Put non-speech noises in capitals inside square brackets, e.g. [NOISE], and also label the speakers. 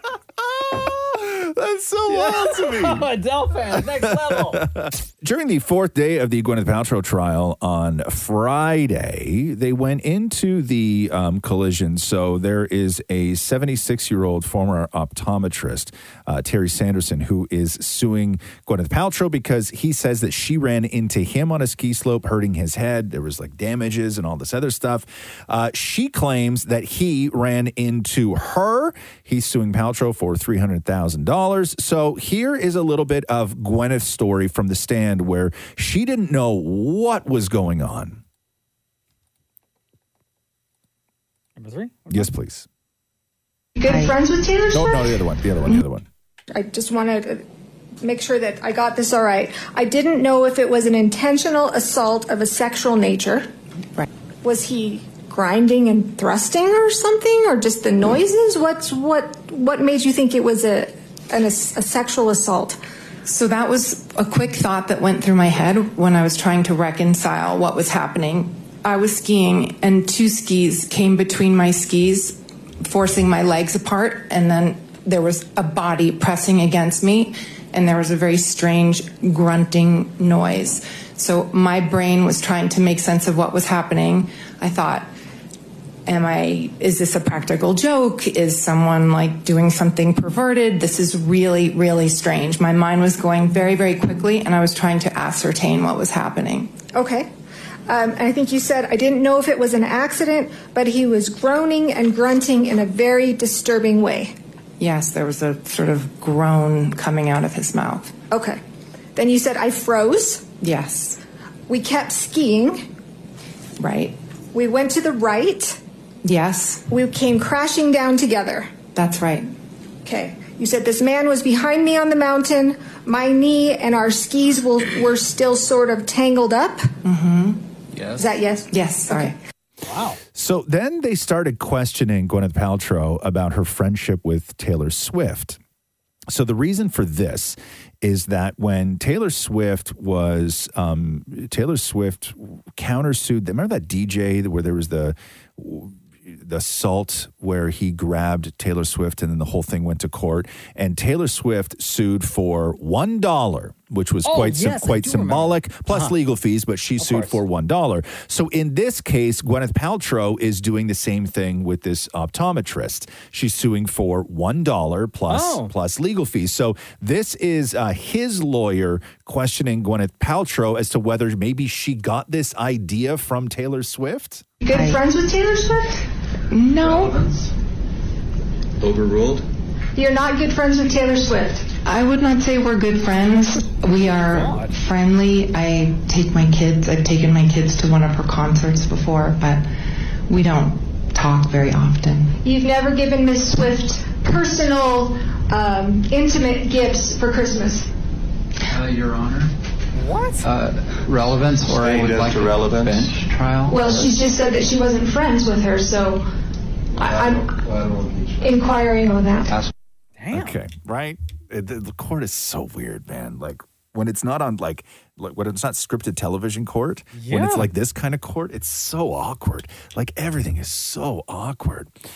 Speaker 1: That's so
Speaker 2: wild to
Speaker 3: [LAUGHS]
Speaker 2: me.
Speaker 3: Adele fan, next level.
Speaker 1: [LAUGHS] During the fourth day of the Gwyneth Paltrow trial on Friday, they went into the um, collision. So there is a 76 year old former optometrist, uh, Terry Sanderson, who is suing Gwyneth Paltrow because he says that she ran into him on a ski slope, hurting his head. There was like damages and all this other stuff. Uh, she claims that he ran into her. He's suing Paltrow for $300,000. So here is a little bit of Gwyneth's story from the stand where she didn't know what was going on.
Speaker 3: Number three?
Speaker 1: Yes, please.
Speaker 4: Good friends with Taylor
Speaker 1: No,
Speaker 4: Swift?
Speaker 1: no, the other one, the other one, the other one.
Speaker 4: I just want to make sure that I got this all right. I didn't know if it was an intentional assault of a sexual nature. Right. Was he grinding and thrusting or something, or just the noises? What's what? What made you think it was a an, a sexual assault?
Speaker 5: So that was a quick thought that went through my head when I was trying to reconcile what was happening. I was skiing, and two skis came between my skis, forcing my legs apart, and then there was a body pressing against me, and there was a very strange grunting noise. So my brain was trying to make sense of what was happening. I thought, am I, is this a practical joke? Is someone like doing something perverted? This is really, really strange. My mind was going very, very quickly and I was trying to ascertain what was happening.
Speaker 4: Okay. Um, and I think you said I didn't know if it was an accident, but he was groaning and grunting in a very disturbing way.
Speaker 5: Yes, there was a sort of groan coming out of his mouth.
Speaker 4: Okay. Then you said I froze.
Speaker 5: Yes,
Speaker 4: We kept skiing.
Speaker 5: right.
Speaker 4: We went to the right.
Speaker 5: Yes,
Speaker 4: We came crashing down together.
Speaker 5: that's right.
Speaker 4: Okay. You said this man was behind me on the mountain. My knee and our skis will, were still sort of tangled up.
Speaker 5: Mm-hmm.
Speaker 4: Is that yes?
Speaker 5: Yes, sorry.
Speaker 1: So then they started questioning Gwyneth Paltrow about her friendship with Taylor Swift. So the reason for this is that when Taylor Swift was um, Taylor Swift countersued. Remember that DJ where there was the the salt where he grabbed Taylor Swift and then the whole thing went to court and Taylor Swift sued for one dollar which was
Speaker 4: Oh,
Speaker 1: quite sym-
Speaker 4: yes, I
Speaker 1: quite
Speaker 4: do remember.
Speaker 1: symbolic plus
Speaker 4: Uh-huh.
Speaker 1: legal fees but she sued for one dollar so in this case Gwyneth Paltrow is doing the same thing with this optometrist she's suing for one dollar plus
Speaker 4: Oh.
Speaker 1: plus legal fees so this is uh, his lawyer questioning Gwyneth Paltrow as to whether maybe she got this idea from Taylor Swift
Speaker 4: Good friends with Taylor Swift?
Speaker 5: No.
Speaker 4: Overruled. You're not good friends with Taylor Swift.
Speaker 5: I would not say we're good friends. We are friendly. I take my kids, I've taken my kids to one of her concerts before, but we don't talk very often.
Speaker 4: You've never given Miss Swift personal, um, intimate gifts for Christmas.
Speaker 6: Uh, Your Honor.
Speaker 4: What?
Speaker 6: Uh, relevance, or I would like to bench trial.
Speaker 4: Well, she's just said that she wasn't friends with her, so I, I'm inquiring on that.
Speaker 1: Okay, right? Uh, The, the court is so weird, man. Like when it's not on like like when it's not scripted television court, when it's
Speaker 7: Yeah.
Speaker 1: like this kind of court, it's so awkward. Like everything is so awkward.